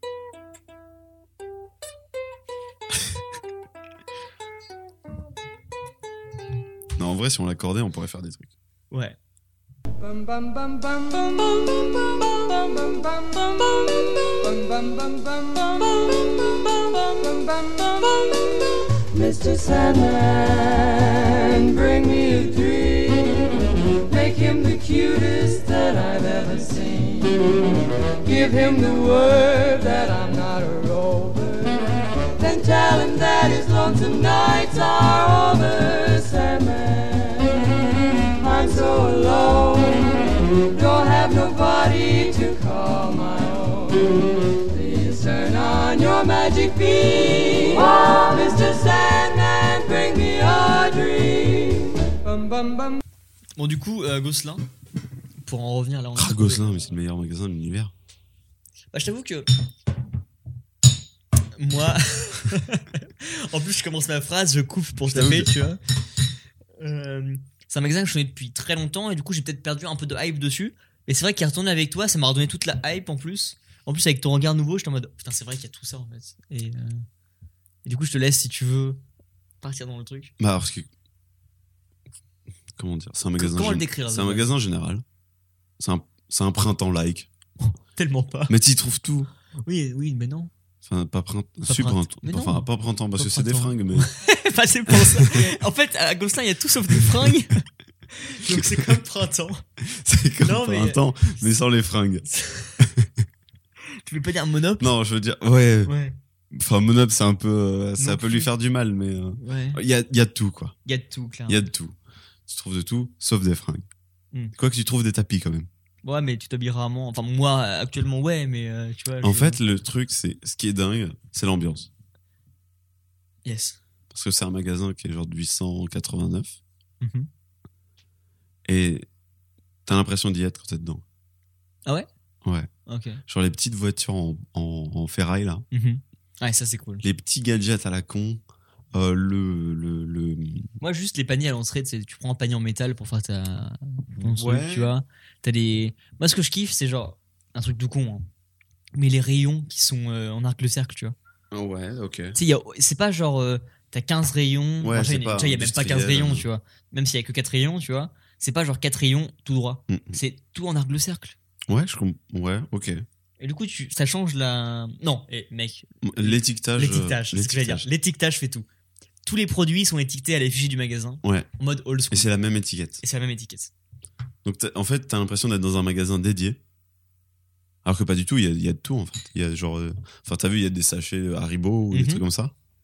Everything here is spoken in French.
non, en vrai, si on l'accordait, on pourrait faire des trucs. Ouais. Bum bum bum bum bum bum bum bum bum bum bum bum bum bum bum bum bum bum bum bum bum Mr. Sandman, bring me a dream. Make him the cutest that I've ever seen. Give him the word that I'm not a rover. Then tell him that his are over, Sandman. I'm so alone. Don't have nobody to call my own. Please turn on your magic beam. Mr. Sandman, bring me a dream. Bum, bum, bum. Bon, du coup, euh, Gosselin, pour en revenir là. on a Ah, trouvé- Gosselin, mais c'est le meilleur magasin de l'univers. Bah, je t'avoue que. Moi. en plus, je commence ma phrase, je coupe pour t'avoue taper, que- tu vois. Euh, c'est un magasin que je connais depuis très longtemps et du coup, j'ai peut-être perdu un peu de hype dessus. Mais c'est vrai qu'y retourner avec toi, ça m'a redonné toute la hype en plus. En plus, avec ton regard nouveau, j'étais en mode putain, c'est vrai qu'il y a tout ça en fait. Et, euh, et du coup, je te laisse si tu veux partir dans le truc. Bah, parce que. Comment dire C'est un magasin. comment le gén- décrire, C'est un Azul magasin général. C'est un, c'est un printemps-like. Tellement pas. Mais t'y trouves tout. Oui, oui, mais non. Enfin, pas printemps. Pas si, print- printemps. mais non. Enfin, pas printemps, parce Pas que c'est des printemps. fringues, mais. Enfin, c'est pour ça. En fait, à Gosselin, il y a tout sauf des fringues. Donc, c'est comme printemps. c'est comme Non, mais- printemps, mais... sans les fringues. Tu veux pas dire monop Non, je veux dire. Ouais. Ouais. Enfin, Monop, c'est un peu. euh, Non ça peut lui plus. faire du mal, mais. euh, Ouais. Il y a, il y a de tout, quoi. Il y a de tout, clairement. Il y a de tout. Tu trouves de tout, sauf des fringues. Hmm. Quoique tu trouves des tapis quand même. Ouais, mais tu t'habilles rarement. Enfin, moi, euh, actuellement, ouais, mais euh, tu vois. En je- fait, le truc, c'est ce qui est dingue, c'est l'ambiance. Yes. Parce que c'est un magasin qui est genre de 889. Mhm. Et t'as l'impression d'y être quand t'es dedans. Ah ouais Ouais. Ok. Genre les petites voitures en, en- en ferraille, là. Mhm. Ouais, ça, c'est cool. Les petits gadgets à la con. Euh, le, le, le- Moi, juste les paniers à l'entrée, tu sais, tu prends un panier en métal pour faire ta. ton truc, Ouais. tu vois. T'as les. Moi, ce que je kiffe, c'est genre. Un truc de con, hein. Mais les rayons qui sont euh, en arc de cercle, tu vois. Ah Ouais, ok. Tu sais, il y a- c'est pas genre. euh, T'as 15 rayons. Ouais, Enfin, c'est il y a- pas tu vois, il y a même pas 15 industriel, rayons, hein. tu vois. Même s'il y a que 4 rayons, tu vois. C'est pas genre 4 rayons tout droit. Mm, C'est tout en arc de cercle. Ouais, je comprends. Ouais, ok. Et du coup, tu, ça change la. Non, eh, mec, L'étiquetage. l'étiquetage, euh, c'est ce que j'allais dire. l'étiquetage. L'étiquetage fait tout. Tous les produits sont étiquetés à l'effigie du magasin, Ouais. en mode old school. Et c'est la même étiquette. Et c'est la même étiquette. Donc t'as- en fait, t'as l'impression d'être dans un magasin dédié. Alors que pas du tout, il y a, il y a de tout en fait. Il y a genre. euh, Enfin, t'as vu, il y a des sachets euh, Haribo ou des Mhm. trucs comme ça.